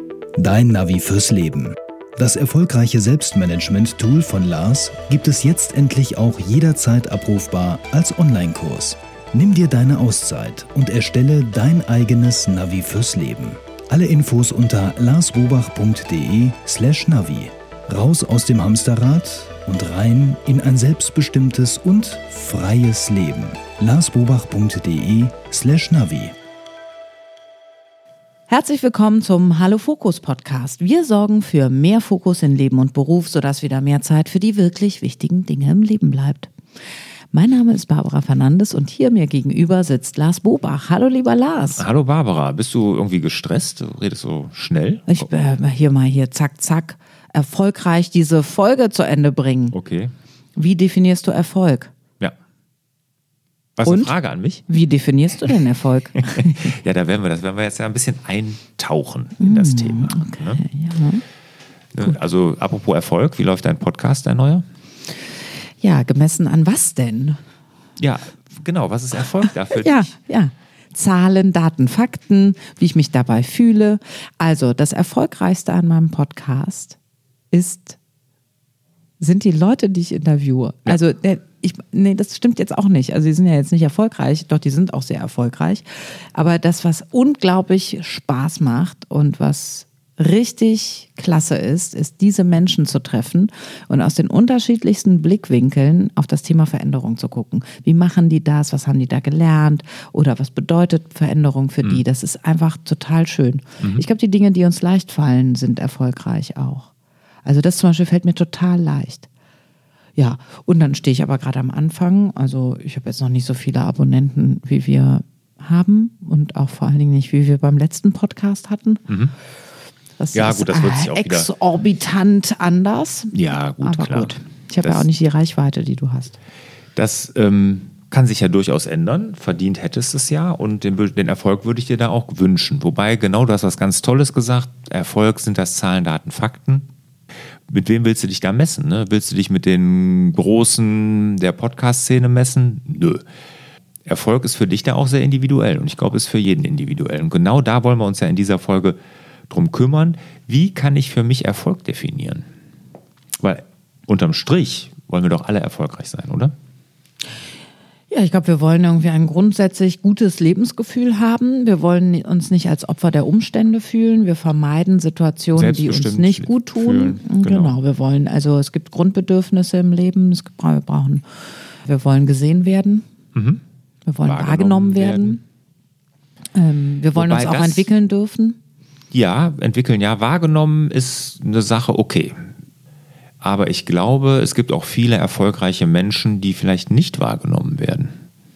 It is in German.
Dein Navi fürs Leben. Das erfolgreiche Selbstmanagement-Tool von Lars gibt es jetzt endlich auch jederzeit abrufbar als Online-Kurs. Nimm dir deine Auszeit und erstelle dein eigenes Navi fürs Leben. Alle Infos unter larsbobach.de/slash Navi. Raus aus dem Hamsterrad und rein in ein selbstbestimmtes und freies Leben. larsbobach.de/slash Navi. Herzlich willkommen zum Hallo Fokus Podcast. Wir sorgen für mehr Fokus in Leben und Beruf, sodass wieder mehr Zeit für die wirklich wichtigen Dinge im Leben bleibt. Mein Name ist Barbara Fernandes und hier mir gegenüber sitzt Lars Bobach. Hallo lieber Lars. Hallo Barbara, bist du irgendwie gestresst? Du redest so schnell? Ich äh, hier mal hier zack zack erfolgreich diese Folge zu Ende bringen. Okay. Wie definierst du Erfolg? Ja. Was eine Frage an mich? Wie definierst du denn Erfolg? Ja, da werden wir das, werden wir jetzt ja ein bisschen eintauchen in das Thema. Ne? ja. Ne? Also apropos Erfolg, wie läuft dein Podcast, dein neuer? ja, gemessen an was denn? Ja, genau, was ist Erfolg dafür? Ja, ja. Zahlen, Daten, Fakten, wie ich mich dabei fühle. Also, das Erfolgreichste an meinem Podcast ist, sind die Leute, die ich interviewe. Also, der, ich, nee, das stimmt jetzt auch nicht. Also, die sind ja jetzt nicht erfolgreich, doch die sind auch sehr erfolgreich. Aber das, was unglaublich Spaß macht und was richtig klasse ist, ist diese Menschen zu treffen und aus den unterschiedlichsten Blickwinkeln auf das Thema Veränderung zu gucken. Wie machen die das? Was haben die da gelernt? Oder was bedeutet Veränderung für die? Das ist einfach total schön. Ich glaube, die Dinge, die uns leicht fallen, sind erfolgreich auch. Also das zum Beispiel fällt mir total leicht. Ja, und dann stehe ich aber gerade am Anfang. Also ich habe jetzt noch nicht so viele Abonnenten, wie wir haben und auch vor allen Dingen nicht, wie wir beim letzten Podcast hatten. Das Ja, ist gut, das wird sich auch wieder- exorbitant anders. Ja, gut, aber klar. gut. Ich habe ja auch nicht die Reichweite, die du hast. Das ähm, kann sich ja durchaus ändern. Verdient hättest es ja und den, den Erfolg würde ich dir da auch wünschen. Wobei, genau, du hast was ganz Tolles gesagt. Erfolg sind das Zahlen, Daten, Fakten. Mit wem willst du dich da messen? Ne? Willst du dich mit den Großen der Podcast-Szene messen? Nö. Erfolg ist für dich da auch sehr individuell und ich glaube, ist für jeden individuell. Und genau da wollen wir uns ja in dieser Folge drum kümmern. Wie kann ich für mich Erfolg definieren? Weil unterm Strich wollen wir doch alle erfolgreich sein, oder? Ja, ich glaube, wir wollen irgendwie ein grundsätzlich gutes Lebensgefühl haben. Wir wollen uns nicht als Opfer der Umstände fühlen. Wir vermeiden Situationen, die uns nicht gut tun. fühlen, Genau. genau. wir wollen, also es gibt Grundbedürfnisse im Leben. Es gibt, wir brauchen, wir wollen gesehen werden. Wir wollen Wahrgenommen wahrgenommen werden. Ähm, wir wollen Wobei uns auch entwickeln dürfen. Ja, entwickeln, ja, wahrgenommen ist eine Sache okay. Aber ich glaube, es gibt auch viele erfolgreiche Menschen, die vielleicht nicht wahrgenommen werden.